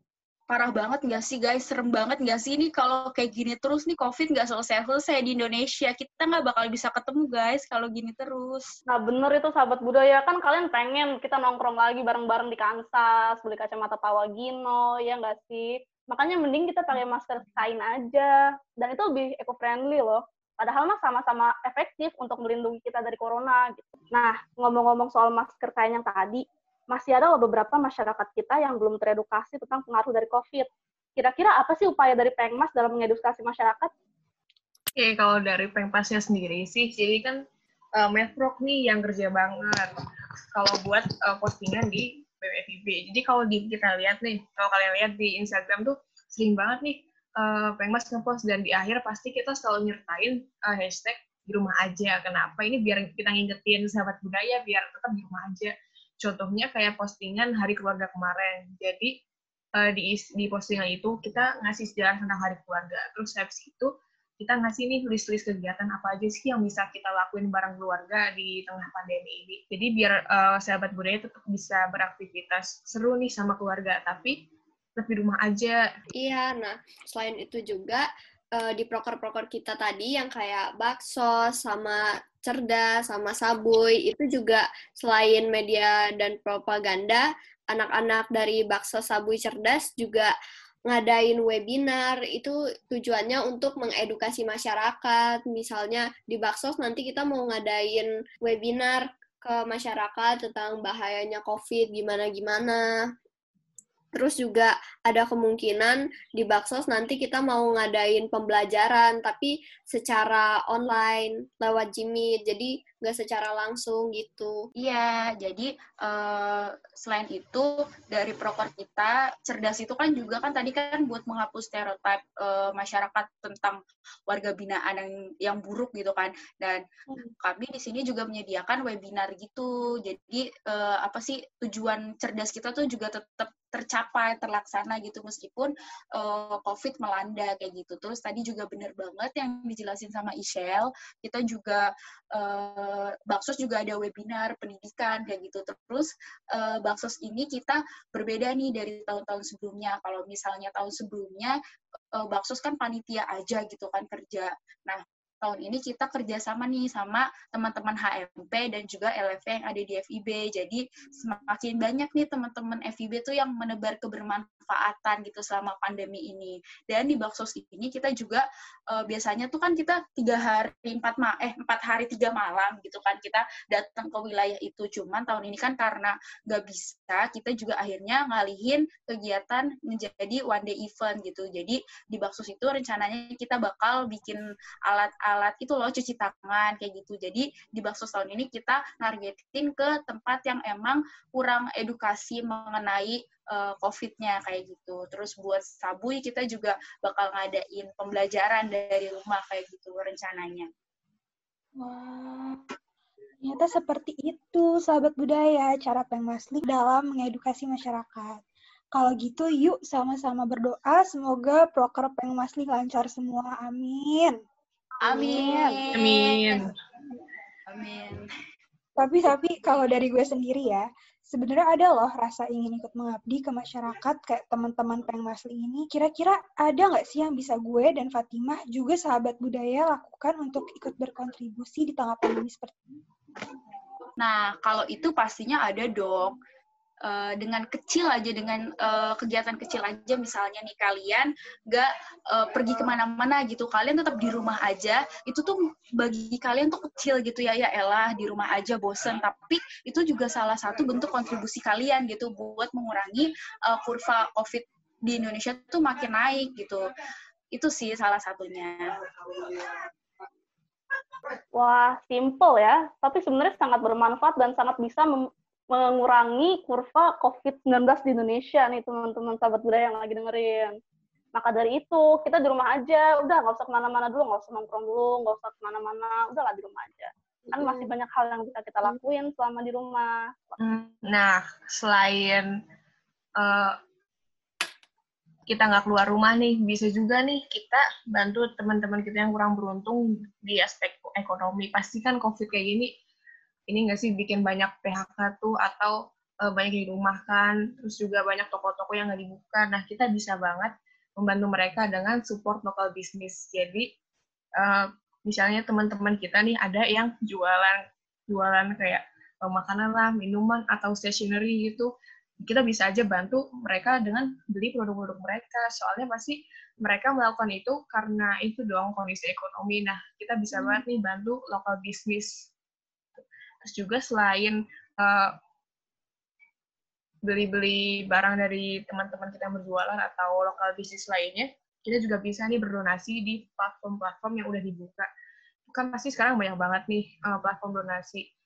parah banget nggak sih guys? Serem banget nggak sih ini kalau kayak gini terus nih COVID nggak selesai-selesai di Indonesia. Kita nggak bakal bisa ketemu guys kalau gini terus. Nah bener itu sahabat budaya kan kalian pengen kita nongkrong lagi bareng-bareng di Kansas, beli kacamata Pawagino, ya nggak sih? Makanya mending kita pakai masker kain aja. Dan itu lebih eco-friendly loh. Padahal mah sama-sama efektif untuk melindungi kita dari corona. Gitu. Nah, ngomong-ngomong soal masker kain yang tadi, masih ada beberapa masyarakat kita yang belum teredukasi tentang pengaruh dari COVID. Kira-kira apa sih upaya dari Pengmas dalam mengedukasi masyarakat? Oke, kalau dari Pengpasnya sendiri sih, jadi kan uh, Medproc nih yang kerja banget kalau buat uh, postingan di BWFIB. Jadi kalau di, kita lihat nih, kalau kalian lihat di Instagram tuh sering banget nih uh, Pengmas ngepost dan di akhir pasti kita selalu nyertain uh, hashtag di rumah aja. Kenapa? Ini biar kita ngingetin sahabat budaya biar tetap di rumah aja Contohnya kayak postingan hari keluarga kemarin. Jadi uh, di, di postingan itu kita ngasih sejarah tentang hari keluarga. Terus habis itu kita ngasih nih list-list kegiatan apa aja sih yang bisa kita lakuin bareng keluarga di tengah pandemi ini. Jadi biar uh, sahabat budaya tetap bisa beraktivitas seru nih sama keluarga, tapi di rumah aja. Iya, nah selain itu juga uh, di proker-proker kita tadi yang kayak bakso sama cerdas sama sabuy itu juga selain media dan propaganda anak-anak dari bakso sabuy cerdas juga ngadain webinar. Itu tujuannya untuk mengedukasi masyarakat. Misalnya di bakso nanti kita mau ngadain webinar ke masyarakat tentang bahayanya covid gimana gimana Terus juga ada kemungkinan di Baksos nanti kita mau ngadain pembelajaran, tapi secara online lewat Jimmy, jadi nggak secara langsung gitu. Iya, jadi uh, selain itu dari proker kita cerdas itu kan juga kan tadi kan buat menghapus stereotip uh, masyarakat tentang warga binaan yang yang buruk gitu kan. Dan hmm. kami di sini juga menyediakan webinar gitu. Jadi uh, apa sih tujuan cerdas kita tuh juga tetap tercapai, terlaksana gitu meskipun uh, COVID melanda kayak gitu. Terus tadi juga benar banget yang dijelasin sama Ishel, kita juga uh, Baksos juga ada webinar pendidikan kayak gitu. Terus uh, Baksos ini kita berbeda nih dari tahun-tahun sebelumnya. Kalau misalnya tahun sebelumnya uh, Baksos kan panitia aja gitu kan kerja. Nah, tahun ini kita kerjasama nih sama teman-teman HMP dan juga LFV yang ada di FIB. Jadi semakin banyak nih teman-teman FIB tuh yang menebar kebermanfaatan gitu selama pandemi ini. Dan di Baksos ini kita juga uh, biasanya tuh kan kita tiga hari empat ma eh empat hari tiga malam gitu kan kita datang ke wilayah itu. Cuman tahun ini kan karena nggak bisa, kita juga akhirnya ngalihin kegiatan menjadi one day event gitu. Jadi di Baksos itu rencananya kita bakal bikin alat-alat alat itu loh cuci tangan kayak gitu. Jadi di bakso tahun ini kita nargetin ke tempat yang emang kurang edukasi mengenai uh, COVID-nya kayak gitu. Terus buat sabui kita juga bakal ngadain pembelajaran dari rumah kayak gitu rencananya. Wah, Ternyata seperti itu, sahabat budaya, cara Pengmaslik dalam mengedukasi masyarakat. Kalau gitu, yuk sama-sama berdoa. Semoga proker Pengmaslik lancar semua. Amin. Amin. Amin. Amin. Tapi tapi kalau dari gue sendiri ya, sebenarnya ada loh rasa ingin ikut mengabdi ke masyarakat kayak teman-teman Pengmasli ini. Kira-kira ada nggak sih yang bisa gue dan Fatimah juga sahabat budaya lakukan untuk ikut berkontribusi di tengah pandemi seperti ini? Nah, kalau itu pastinya ada dong. Uh, dengan kecil aja, dengan uh, kegiatan kecil aja, misalnya nih kalian nggak uh, pergi ke mana-mana gitu, kalian tetap di rumah aja, itu tuh bagi kalian tuh kecil gitu ya, ya elah di rumah aja bosen, tapi itu juga salah satu bentuk kontribusi kalian gitu buat mengurangi uh, kurva COVID di Indonesia tuh makin naik gitu. Itu sih salah satunya. Wah, simple ya, tapi sebenarnya sangat bermanfaat dan sangat bisa mengurangi kurva COVID-19 di Indonesia nih teman-teman sahabat budaya yang lagi dengerin. Maka dari itu, kita di rumah aja, udah nggak usah ke mana-mana dulu, nggak usah nongkrong dulu, nggak usah ke mana-mana, udahlah di rumah aja. Kan masih banyak hal yang bisa kita lakuin selama di rumah. Nah, selain uh, kita nggak keluar rumah nih, bisa juga nih kita bantu teman-teman kita yang kurang beruntung di aspek ekonomi. Pasti kan COVID kayak gini ini nggak sih bikin banyak PHK tuh atau uh, banyak dirumahkan, terus juga banyak toko-toko yang nggak dibuka. Nah, kita bisa banget membantu mereka dengan support lokal bisnis. Jadi, uh, misalnya teman-teman kita nih ada yang jualan jualan kayak uh, makanan lah, minuman atau stationery gitu. Kita bisa aja bantu mereka dengan beli produk-produk mereka. Soalnya pasti mereka melakukan itu karena itu dong kondisi ekonomi. Nah, kita bisa banget nih bantu lokal bisnis Terus juga selain uh, beli-beli barang dari teman-teman kita yang berjualan atau lokal bisnis lainnya, kita juga bisa nih berdonasi di platform-platform yang udah dibuka. Kan pasti sekarang banyak banget nih uh, platform donasi.